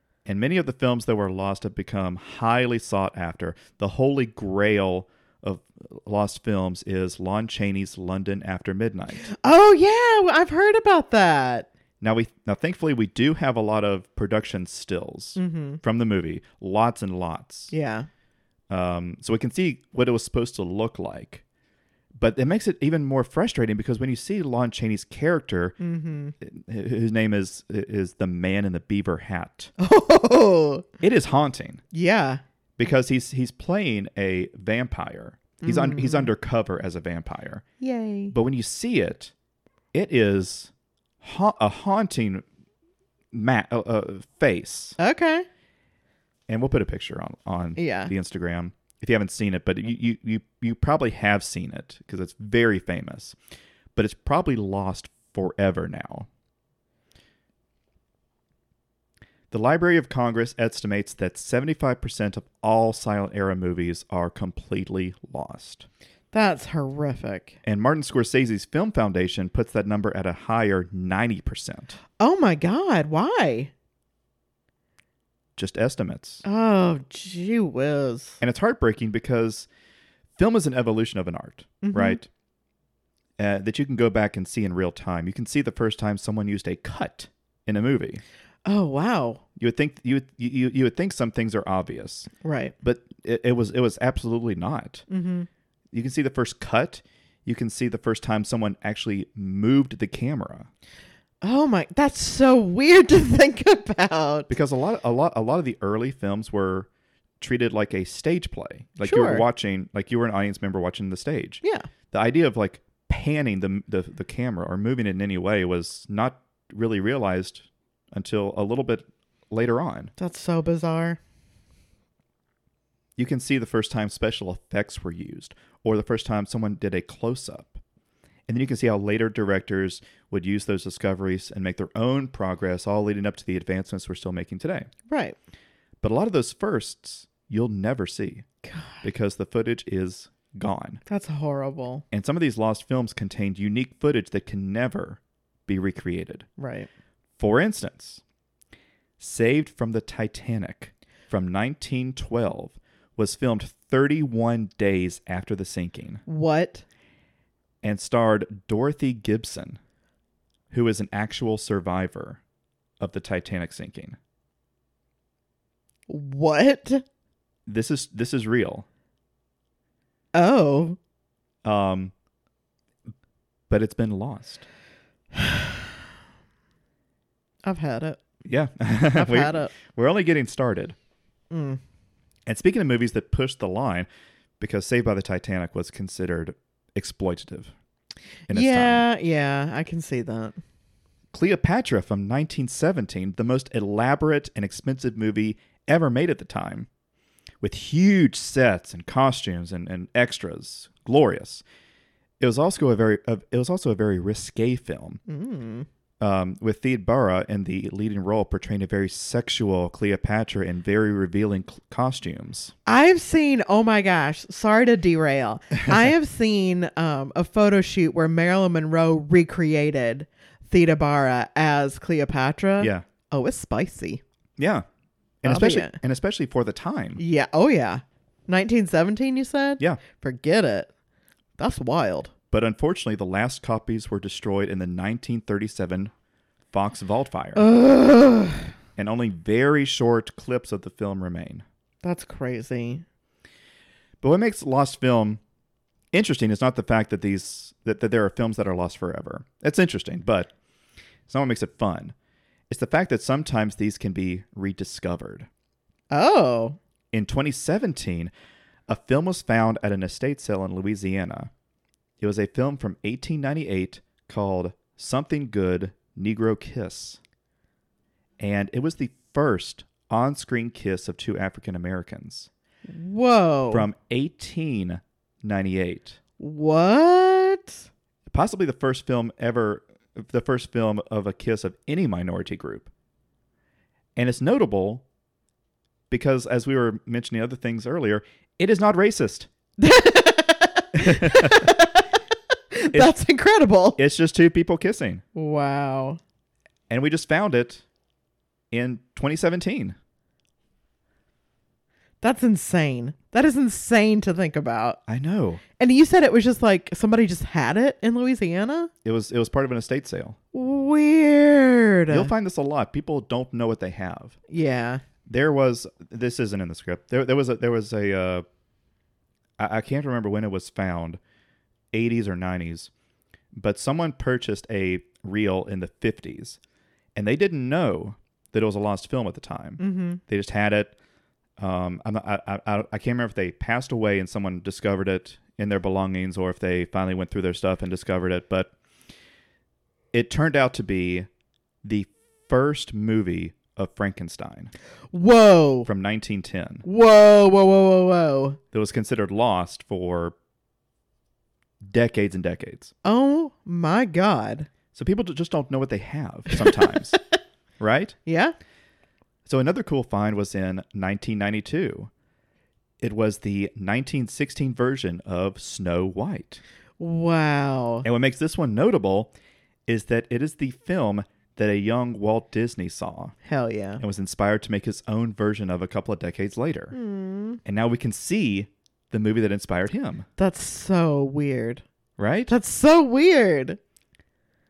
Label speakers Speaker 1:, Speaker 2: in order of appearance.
Speaker 1: and many of the films that were lost have become highly sought after. The holy grail of lost films is Lon Chaney's London After Midnight.
Speaker 2: Oh yeah, I've heard about that.
Speaker 1: Now we now thankfully we do have a lot of production stills from the movie, lots and lots.
Speaker 2: Yeah.
Speaker 1: um, so we can see what it was supposed to look like. But it makes it even more frustrating because when you see Lon Chaney's character, h- whose name is is the man in the beaver hat,
Speaker 2: Oh
Speaker 1: it is haunting
Speaker 2: yeah.
Speaker 1: because he's he's playing a vampire. He's un, he's undercover as a vampire.
Speaker 2: Yay.
Speaker 1: But when you see it, it is ha- a haunting ma- uh, uh, face.
Speaker 2: Okay.
Speaker 1: and we'll put a picture on on
Speaker 2: Yeah.
Speaker 1: the Instagram if you haven't seen it, but you you you, you probably have seen it because it's very famous, but it's probably lost forever now. The Library of Congress estimates that 75% of all silent era movies are completely lost.
Speaker 2: That's horrific.
Speaker 1: And Martin Scorsese's Film Foundation puts that number at a higher 90%.
Speaker 2: Oh my God. Why?
Speaker 1: Just estimates.
Speaker 2: Oh gee whiz.
Speaker 1: And it's heartbreaking because film is an evolution of an art, right? Uh, that you can go back and see in real time. You can see the first time someone used a cut in a movie.
Speaker 2: Oh wow.
Speaker 1: You would think you would, you you- you would think some things are obvious,
Speaker 2: Right.
Speaker 1: but it, it was it was absolutely not.
Speaker 2: Mm-hmm.
Speaker 1: You can see the first cut. You can see the first time someone actually moved the camera
Speaker 2: Oh my that's so weird to think about.
Speaker 1: because a lot a lot a lot of the early films were treated like a stage play. Like you were
Speaker 2: Sure.
Speaker 1: watching like you were an audience member watching the stage.
Speaker 2: Yeah.
Speaker 1: the idea of like panning the, the the camera or moving it in any way was not really realized until a little bit later on.
Speaker 2: That's so bizarre.
Speaker 1: You can see the first time special effects were used or the first time someone did a close up. And then you can see how later directors would use those discoveries and make their own progress all leading up to the advancements we're still making today.
Speaker 2: Right.
Speaker 1: But a lot of those firsts you'll never see because the footage is gone.
Speaker 2: That's horrible.
Speaker 1: And some of these lost films contained unique footage that can never be recreated.
Speaker 2: Right.
Speaker 1: For instance, Saved from the Titanic from 1912 was filmed 31 days after the sinking
Speaker 2: What?
Speaker 1: and starred Dorothy Gibson, who is an actual survivor of the Titanic sinking.
Speaker 2: What?
Speaker 1: This is this is real.
Speaker 2: Oh.
Speaker 1: Um, but it's been lost.
Speaker 2: I've had it.
Speaker 1: Yeah,
Speaker 2: I've
Speaker 1: we,
Speaker 2: had it.
Speaker 1: we're only getting started.
Speaker 2: Mm.
Speaker 1: And speaking of movies that pushed the line, because Saved by the Titanic was considered exploitative in its time.
Speaker 2: Yeah, yeah, I can see that.
Speaker 1: Cleopatra from 1917, the most elaborate and expensive movie ever made at the time, with huge sets and costumes and, and extras, glorious. It was also a very uh, it was also a very risque film,
Speaker 2: Mm.
Speaker 1: um, with Thea Bara in the leading role portraying a very sexual Cleopatra in very revealing cl- costumes.
Speaker 2: I've seen, oh my gosh, sorry to derail. I have seen um, a photo shoot where Marilyn Monroe recreated Theda Bara as Cleopatra.
Speaker 1: Yeah,
Speaker 2: Oh, it's spicy.
Speaker 1: yeah, and
Speaker 2: I'll be
Speaker 1: especially
Speaker 2: it.
Speaker 1: and especially for the time.
Speaker 2: Yeah. Oh, yeah. 1917, you said?
Speaker 1: Yeah,
Speaker 2: Forget it. That's wild.
Speaker 1: but unfortunately, the last copies were destroyed in the 1937 Fox Vault fire.
Speaker 2: Ugh,
Speaker 1: and only very short clips of the film remain.
Speaker 2: that's crazy.
Speaker 1: But what makes lost film interesting is not the fact that these that, that there are films that are lost forever. That's interesting, but it's not what makes it fun. It's the fact that sometimes these can be rediscovered.
Speaker 2: Oh,
Speaker 1: In 2017, a film was found at an estate sale in Louisiana. It was a film from 1898 called Something Good Negro Kiss. And it was the first on screen kiss of two African Americans
Speaker 2: whoa.
Speaker 1: from 1898.
Speaker 2: what?
Speaker 1: Possibly the first film ever, the first film of a kiss of any minority group. And it's notable because, as we were mentioning other things earlier, it is not racist.
Speaker 2: that's incredible.
Speaker 1: It's just two people kissing.
Speaker 2: wow.
Speaker 1: And we just found it in 2017.
Speaker 2: That's insane. That is insane to think about.
Speaker 1: I know.
Speaker 2: And you said it was just like somebody just had it in Louisiana?
Speaker 1: It was it was part of an estate sale.
Speaker 2: Weird.
Speaker 1: You'll find this a lot. People don't know what they have.
Speaker 2: yeah.
Speaker 1: there was this isn't in the script there there was a there was a uh I, I can't remember when it was found 80s or 90s but someone purchased a reel in the 50s and they didn't know that it was a lost film at the time
Speaker 2: Mm-hmm.
Speaker 1: they just had it um I'm not, I, I I I can't remember if they passed away and someone discovered it in their belongings or if they finally went through their stuff and discovered it but it turned out to be the first movie of Frankenstein
Speaker 2: Whoa.
Speaker 1: from 1910
Speaker 2: Whoa, whoa, whoa, whoa, whoa.
Speaker 1: that was considered lost for decades and decades.
Speaker 2: Oh my God.
Speaker 1: So people ju- just don't know what they have sometimes, right?
Speaker 2: Yeah.
Speaker 1: So another cool find was in 1992. It was the 1916 version of Snow White.
Speaker 2: Wow.
Speaker 1: And what makes this one notable is that it is the film that a young Walt Disney saw
Speaker 2: Hell yeah.
Speaker 1: and was inspired to make his own version of a couple of decades later. And now we can see the movie that inspired him,
Speaker 2: That's so weird.
Speaker 1: right?
Speaker 2: That's so weird.